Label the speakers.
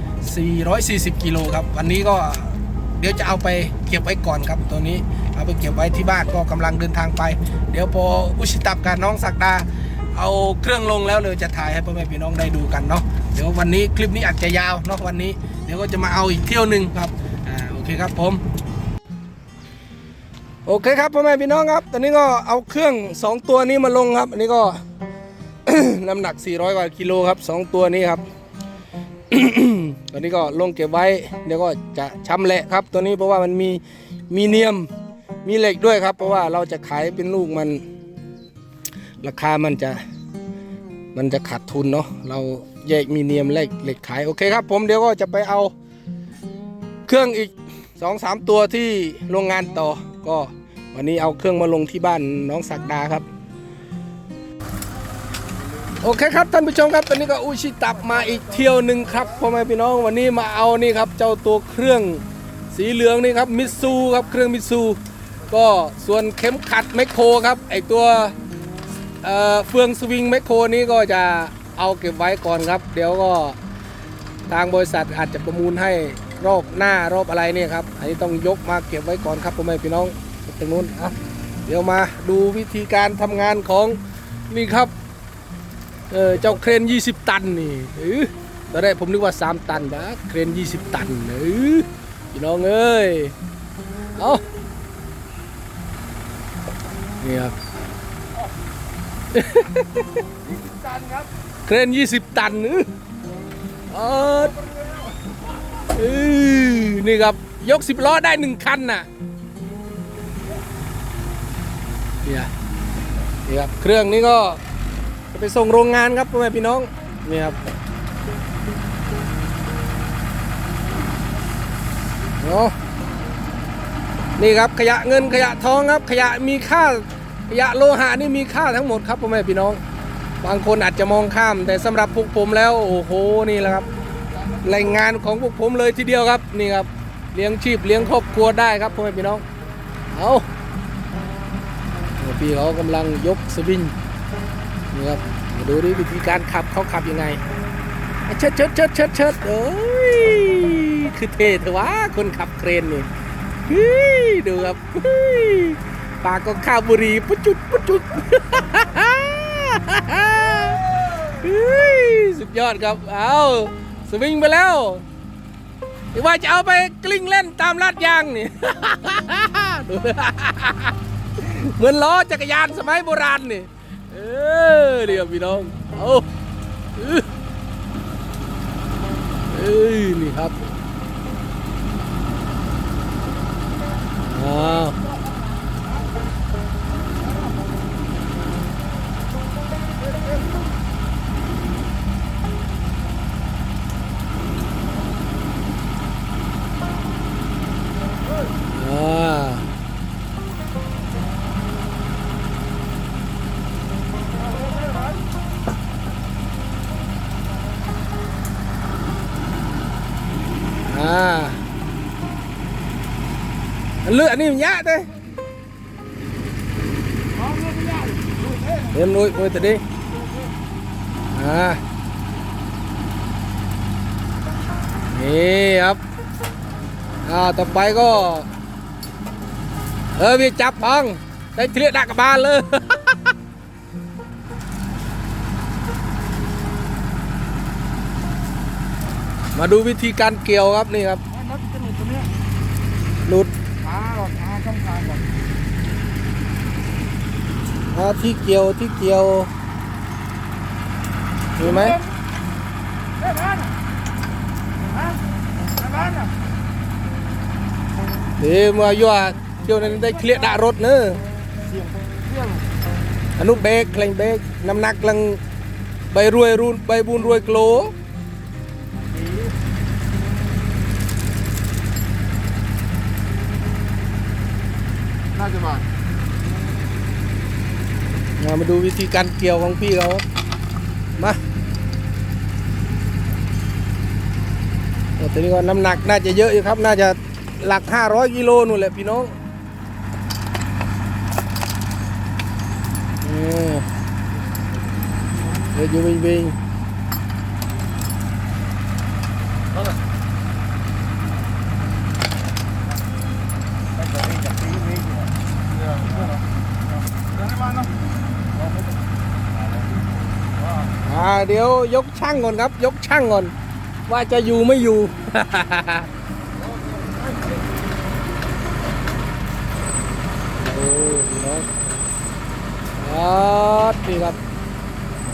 Speaker 1: 440 กิโลครับ วันนี้ก็เดี๋ยวจะเอาไปเก็บไว้ก่อนครับตัวนี้เอาไปเก็บไว้ที่บ้านก็กำลังเดินทางไป เดี๋ยวพออุชิตับกับน้องศักดา เอาเครื่องลงแล้วเลยจะถ่ายให้พ่อแม่พี่น้องได้ดูกันเนาะเดี๋ยววันนี้คลิปนี้อาจจะยาวเนาะวันนี้ เดี๋ยวก็จะมาเอาอีกเที่ยวหนึ่งครับอ่าโอเคครับผมโอเคครับพ่อแม่พี่น้องครับ ตอนนี้ก็เอาเครื่อง 2 ตัวนี้มาลงครับ อันนี้ก็น้ำหนัก 400 กว่ากิโลครับ 2 ตัวนี้ครับ ตอนนี้ก็ลงเก็บไว้เดี๋ยวก็จะชำแหละครับ ตัวนี้เพราะว่ามันมีมีเนียมมีเหล็กด้วยครับ เพราะว่าเราจะขายเป็นลูกมัน ราคามันจะมันจะขาดทุนเนาะเราแยกมีเนียมแลกเหล็กขายโอเคครับ ผมเดี๋ยวก็จะไปเอาเครื่องอีกสองสามตัวที่โรงงานต่อ ก็วันนี้เอาเครื่องมาลงที่บ้านน้องศักดาครับ โอเคครับท่านผู้ชมครับตอนนี้ก็อุชิตับมาอีกเที่ยวหนึ่งครับพ่อแม่พี่น้องวันนี้มาเอานี่ครับเจ้าตัวเครื่องสีเหลืองนี่ครับมิซูครับเครื่องมิซูก็ส่วนเข็มขัดแมคโครครับไอตัวเเฟืองสวิงแมคโครนี้ก็จะเอาเก็บไว้ก่อนครับ เดี๋ยวก็ทางบริษัทอาจจะประมูลให้รอบหน้ารอบอะไรเนี่ยครับอันนี้ต้องยกมาเก็บไว้ก่อนครับพ่อแม่พี่น้องตรงนู้นอะเดี๋ยวมาดูวิธีการทำงานของนี่ครับ เออเจ้าเครน 20 ตันนี่เออตอนแรกผมนึกว่า 3 ตันนะเครน 20 ตันเออพี่น้องเอ้ยเอานี่ครับเครน 20 ตันเออเออเออนี่ครับยก 10 ล้อได้ 1 คันน่ะเนี่ยนี่ครับเครื่องนี้ก็ ไปส่งโรงงานครับพ่อแม่พี่น้องนี่ครับโอ้นี่ครับขยะเงินขยะทองครับ ขยะมีค่าขยะโลหะนี่มีค่าทั้งหมดครับพ่อแม่พี่น้อง บางคนอาจจะมองข้าม แต่สำหรับพวกผมแล้วโอ้โหนี่แหละครับแหล่งงานของพวกผมเลยทีเดียวครับนี่ครับเลี้ยงชีพเลี้ยงครอบครัวได้ครับพ่อแม่พี่น้องเอาพี่เขากำลังยกสวิง นี่ครับมาดูดิวิธีการขับเขาขับยังไงเชิดเชิดเชิดเชิดเชิดเอ้ยคือเท่เถอะวะคนขับเครนนี่เฮ้ยดูครับเฮ้ยปากก็ข้าวบุรีปุจุดปุจุดเฮ้ยสุดยอดครับ เอาสวิงไปแล้วหรือว่าจะเอาไปกลิ้งเล่นตามลาดยางนี่ดูเหมือนล้อจักรยานสมัยโบราณนี่ เออเดี๋ยวพี่น้องเอาเออเอ้ยนี่ครับอ้าว อ่าอ่าอัน เลือดนี่มันยะเต้เต็มนุ้ยโอ้ยแต่ดิอ่านี่ครับอ่าต่อไปก็เออพี่จับพังได้เทลียดักกับบานเลยมาดูวิธีการเกี่ยวครับนี่ครับ
Speaker 2: รถจะหลุดตรงเนี้ย
Speaker 1: หลุด
Speaker 2: ขาก่อนขา ช่องทางก่อน
Speaker 1: อ่าที่เกี่ยวที่เกี่ยวมีไหม
Speaker 2: เฮ้ยบ้านฮะบ้านอะ
Speaker 1: เดี๋ยวมาอยู่เที่ยวนั้นได้เคลียร์ดารถเนอะ
Speaker 2: เสียงเครื่อง
Speaker 1: อนุเบรกเคลงเบรกน้ำหนักกำลังใบรวยรูนใบบุญรวยโกล
Speaker 2: น่าจะมา
Speaker 1: มามาดูวิธีการเกี่ยวของพี่เขามาตอนนี้ก็น้ำหนักน่าจะเยอะอยู่ครับ น่าจะหลัก 500กิโลนู่นแหละพี่น้องเออเดี๋ยวอยู่วิ่งวิ่ง
Speaker 2: ไปก่อนนี้จากปีนี้อยู่เรื่องเรื่องเรื่องให้มาเนาะ
Speaker 1: อ่าเดี๋ยวยกช่างก่อนครับ ยกช่างก่อน ว่าจะอยู่ไม่อยู่ โอ้พี่น้องอ๋อนี่ครับ